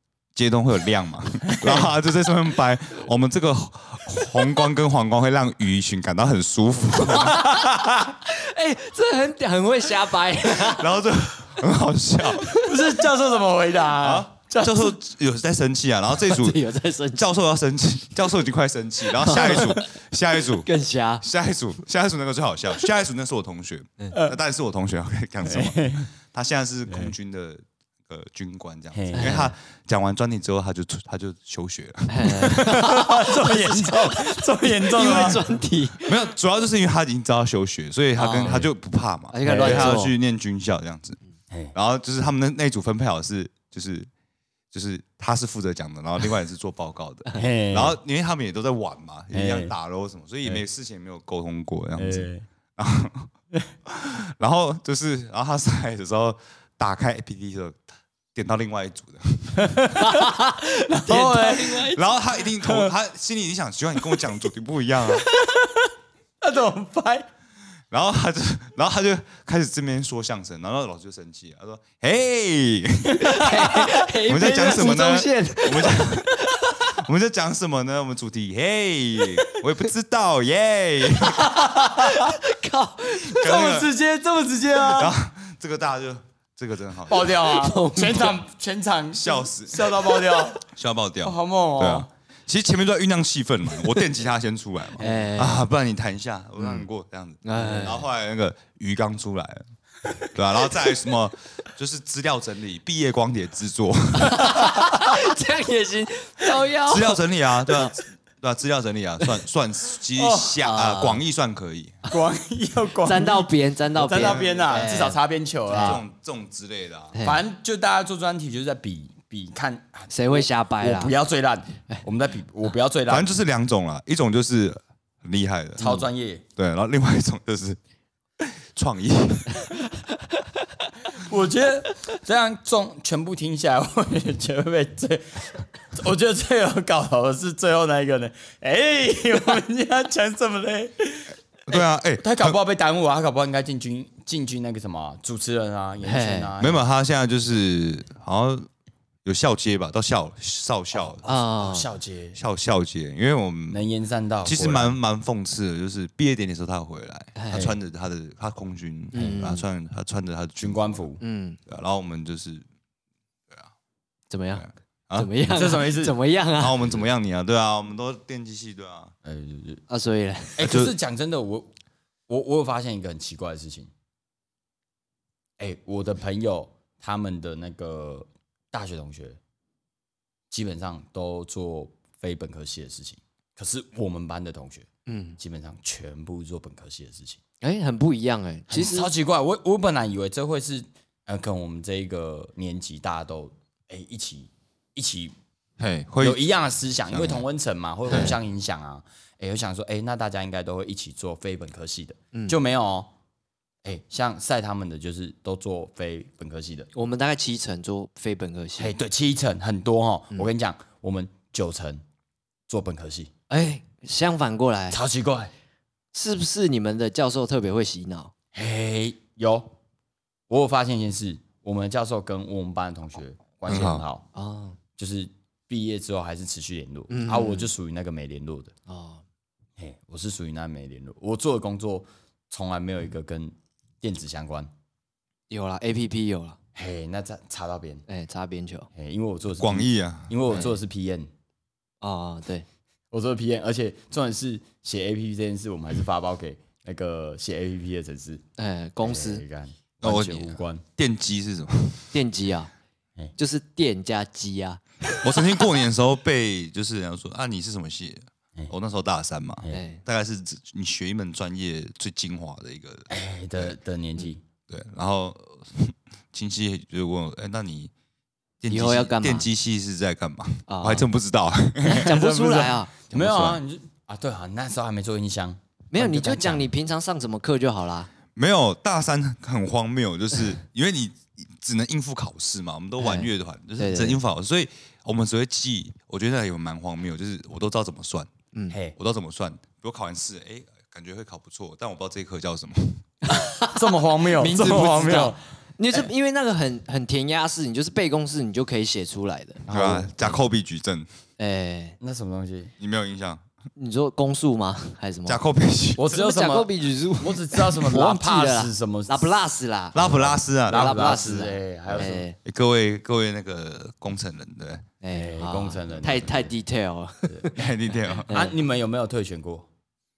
接通会有亮嘛，然后他就在上面掰。我们这个红光跟黄光会让鱼群感到很舒服，哎，这很屌很会 瞎掰，然后就很好笑。不是教授怎么回答啊？教授有在生气啊，然后这组这有在生气，教授要生气， 教授已经快生气，然后下一 组下一组更瞎，下一组，下一组那个最好笑。下一组那是我同学，嗯那当然是我同学。 讲什么？他现在是空军的呃军官这样子，嘿因为他讲完专题之后，他就出他就休学 了。这么严重，这么严重啊因为吗？专题，没有，主要就是因为他已经知道休学，所以他跟哦他就不怕嘛，他就开始乱所以他要做去念军校这样子嘿。，然后就是他们那那一组分配好是就是。就是他是负责讲的，然后另外人是做报告的嘿然后因为他们也都在玩嘛，哎也一样打咯什么，所以也没事情也没有沟通过这样子。呃哎然后就是，然后他上来的时候打开 APP 就点到另外一组的，点哦到哎另哎外一然后他一定头，他心里一定想，希望你跟我讲的主题不一 样啊。那怎么办？然后他就，然后他就开始这边说相声，然后老师就生气，他说：“嘿， 黑我们在讲什么呢中线我们在我们在讲什么呢？我们主题嘿，我也不知道耶。 靠，跟这那么个”直接，这么直接啊！然后这个大家就这个真的好爆 掉啊！全场全场笑死笑到爆掉， 笑爆掉，哦好猛哦！对啊，其实前面都在酝酿气氛 嘛，我电吉他先出来嘛，哎啊，不然你弹一下，我让你过这样子。哎然后后来那个鱼缸出来了，对啊，然后再来什么， 就是资料整理、毕业光碟制 作、啊这样也行，高 腰资料整理啊，对哦啊，对啊，资料整理 啊，算算其实下啊广义算可以，啊广要广沾到边，沾到沾到边啊，哎至少擦边球这啦。种这种之类的啊。哎反正就大家做专题就是在比比看，谁会瞎掰啊我啦不？要最烂，我们在比我不要最哎反烂正，就是两种啦，一种就是很厉害的，超专业。对，然后另外一种就是创 意， 我觉得这样中全部听下来，我也觉得被最，我觉得最有搞头的是最后那一个呢。哎， 我们今天要讲什么嘞？对啊，哎，他搞不好被耽误啊，他搞不好应该进军进军那个什么啊主持人啊、演员啊，没有，他现在就是好像有校街吧，到校少校了 啊，小杰校校街，因为我们能言善道，其实果然蛮蛮讽刺的，就是毕业典礼的时候他回来，他穿着他的他空军，他穿他穿着他的军嗯军官服，嗯，对啊然后我们就是，怎么样？啊怎么样啊？这什么意思怎么样然啊？后我们怎么样你啊？对啊，我们都电机系，对啊，呃，啊，所以嘞，哎，就可是讲真的，我我我有发现一个很奇怪的事情，哎，我的朋友他们的那个大学同学，基本上都做非本科系的事情，可是我们班的同学嗯，基本上全部做本科系的事情。哎，很不一样哎。其实超奇怪，我我本来以为这会是呃，可能我们这一个年级大家都哎、一起一起嘿，会有一样的思想，因为同温层嘛，会互相影响啊。哎、我想说，哎、那大家应该都会一起做非本科系的，就没有、哦。哎、像赛他们的就是都做非本科系的，我们大概七成做非本科哎、系，对，七成很多哦。我跟你讲，我们九成做本科系，哎，相反过来，超奇怪。是不是你们的教授特别会洗脑？嘿，有，我有发现一件事，我们的教授跟我们班的同学关系很很好好哦就是毕业之后还是持续联络，嗯啊，我就属于那个没联络的，哦，嘿，我是属于那没联络，我做的工作从来没有一个跟电子相关，有啦 a P P 有啦，嘿，那差差到边，哎，擦边球啊嘿，因为我做的是广，义啊，因为我做的是 PM，，哦对，我做的 PM，而且重点是写 APP 这件事，我们还是发包给那个写 APP 的城市哎，公司你看，那我完问全你无关，电机是什么？电机啊哎，就是电加机啊， 我曾经过年的时候被就是人家说啊，你是什么系的哎？我那时候大三嘛，哎，大概是指你学一门专业最精华的一个哎的的年纪，对，然后 亲戚就问我，哎，那你电机以后要系干嘛电机系是在干嘛？ 啊我还真不知道。 哎讲不出来啊，讲不出来没有啊，你就啊，对啊，那时候还没做音 箱，哦没有那你就跟他讲你平常上什么课就好啦。没有大三很荒谬，就是 因为你只能应付考试嘛，我们都玩哎乐团，就对是对只能应付考试，所以我们只会记。我觉得那也蛮荒谬，就是我都知道怎么算，嘿我，都知道怎么算。比如考完试，哎，感觉会考不错，但我不知道这一科叫什么。这么荒 谬，名字这么不荒知谬道。你就是因为那个很很填鸭式，你就是背公式，你就可以写出来的。对吧？假扣比矩阵，哎，那什么东西？你没有印象？你说公数吗？还是什么？假扣比矩，我只有什甲么沟？比矩数，我只知道什么 我拉忘记帕了啦斯什么拉布拉斯啦，拉普拉斯啊，拉拉普普拉拉斯斯啊哎，还有什么？哎各位各位那个工程人，对，哎哎，好工程人太太 detail 了。你听哦啊？你们有没有退选过？